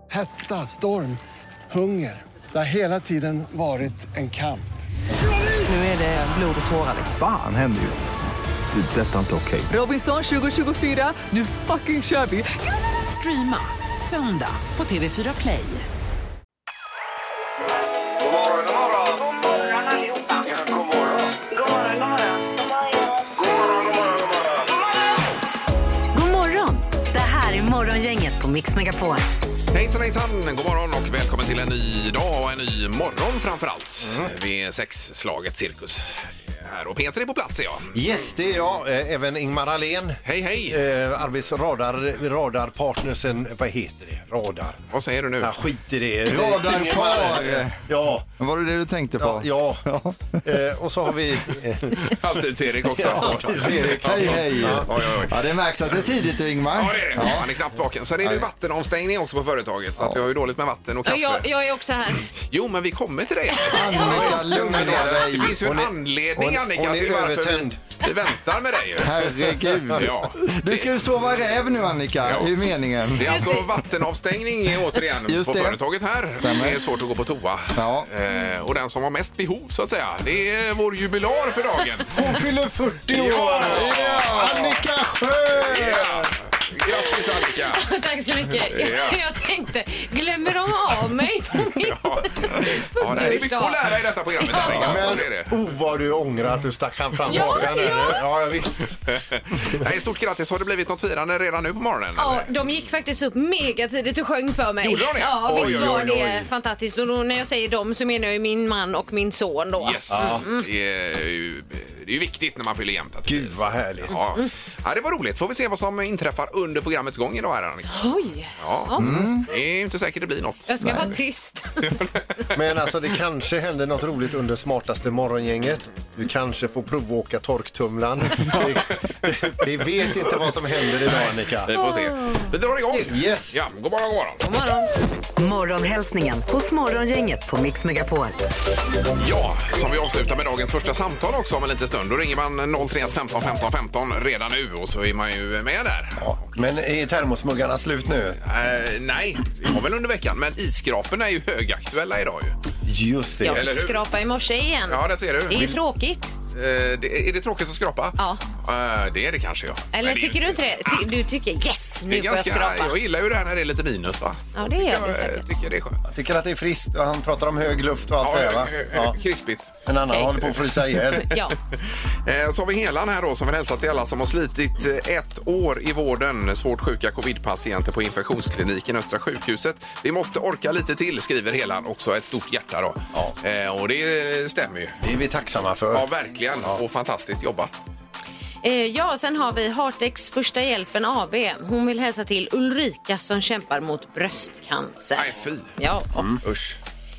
Hetta, storm, hunger. Det har hela tiden varit en kamp. Nu är det blod och tårar. liksom. Fan händer just nu. Det. är Detta är inte okej. Robinson 2024, nu fucking kör vi! Streama söndag på TV4 Play. God morgon! Det här är Morgongänget på Mix Megapol. Hejsan hejsan! God morgon och välkommen till en ny dag och en ny morgon framför allt. Mm. Vi är sexslaget cirkus här och Peter är på plats är jag. Yes, det är jag. Eh, Även Ingmar Ahlén. Hej hej! Eh, Arbets radar, radarpartnersen, vad heter det? Radar. Vad säger du nu? Ja, skit i det. Radarpar. Ingemar, eh, Ja. Men Var det det du tänkte på? Ja, ja. Eh, och så har vi... Halvtids-Erik också. Ja, Erik. Hej, hej! Ja, Ja, oj, oj. det märks att det är tidigt du, Ingmar. Ja, det är det. Han är knappt vaken. Sen är det ju vattenavstängning också på företaget så att vi har ju dåligt med vatten och Ja, kaffe. Jag, jag är också här. Jo, men vi kommer till det. Annika, lugna Men ner det- dig. Det finns ju en Hon är- anledning hon- Annika hon är till varför vi, övertänd. vi väntar med dig ju. Herregud. Ja. Du ska ju sova räv nu, Annika. Ja. Det är ju meningen. Det är alltså vattenavstängning återigen Just på det. företaget här. Stämmer. Det är svårt att gå på toa. Ja. Eh, och den som har mest behov så att säga, det är vår jubilar för dagen. Hon fyller 40 år! Ja! Annika Sjö! Ja! Grattis Annika! Tack så mycket. Ja. Jag, jag tänkte, glömmer de av mig på min... Ja. Ja, det här är mycket att lära i detta programmet Annika. Ja, Men, det är det. oh vad du ångrar att du stack fram fram Ja, hakan där, ja. eller? ja, visst. Nej, stort grattis! Har det blivit något firande redan nu på morgonen? Ja, eller? de gick faktiskt upp megatidigt och sjöng för mig. Gjorde de det? Ja, Oj, visst oj, var oj, oj. det fantastiskt. Och då, när jag säger dem så menar jag ju min man och min son då. Yes. Mm. Det, är ju, det är ju viktigt när man fyller jämnt. att- Gud vad härligt. Ja. ja, det var roligt. Får vi se vad som inträffar under programmets gång idag här Annika. Oj! Ja. Det är ju inte säkert det blir något. Jag ska vara tyst. Men alltså det kanske händer något roligt under smartaste morgongänget. Du kanske får provåka torktumlaren. Vi- Vi vet inte vad som händer idag Annika. Vi får se. Vi drar igång. Yes. Ja, god morgon, God god morgon. morgon. Morgonhälsningen hos Morgongänget på Mix Megapol. Ja, som vi avslutar med dagens första samtal också om en liten stund. Då ringer man 031 15 15 15 redan nu och så är man ju med där. Ja, Men är termosmuggarna slut nu? Eh, nej, det var väl under veckan, men isskraporna är ju högaktuella idag ju. Just det. Jag Eller fick hur? skrapa i morse igen. Ja, där ser du. Det är tråkigt. Eh, det, är det tråkigt att skrapa? Ja. Eh, det är det kanske, ja. Eller Men det är ju tycker du inte det? Ty- Du tycker yes, Det nu är får jag ganska, skrapa. jag gillar ju det här när det är lite minus, va? Ja, det gör du Jag eh, säkert. tycker det är skönt. Jag tycker att det är friskt och han pratar om hög luft och allt det där va? eh, eh, Ja. krispigt. En annan Okej. håller på att frysa ihjäl. Ja. Eh, Så har vi Helan här då som vill hälsa till alla som har slitit eh, ett år i vården. Svårt sjuka covidpatienter på infektionskliniken Östra sjukhuset. Vi måste orka lite till, skriver Helan. Också ett stort hjärta då. Ja. Eh, Och det stämmer ju. Det är vi tacksamma för. Ja, verkligen. Och fantastiskt jobbat. Eh, ja, sen har vi Hartex Första Hjälpen AB. Hon vill hälsa till Ulrika som kämpar mot bröstcancer. Nej, Mm. fy. Ja, Usch.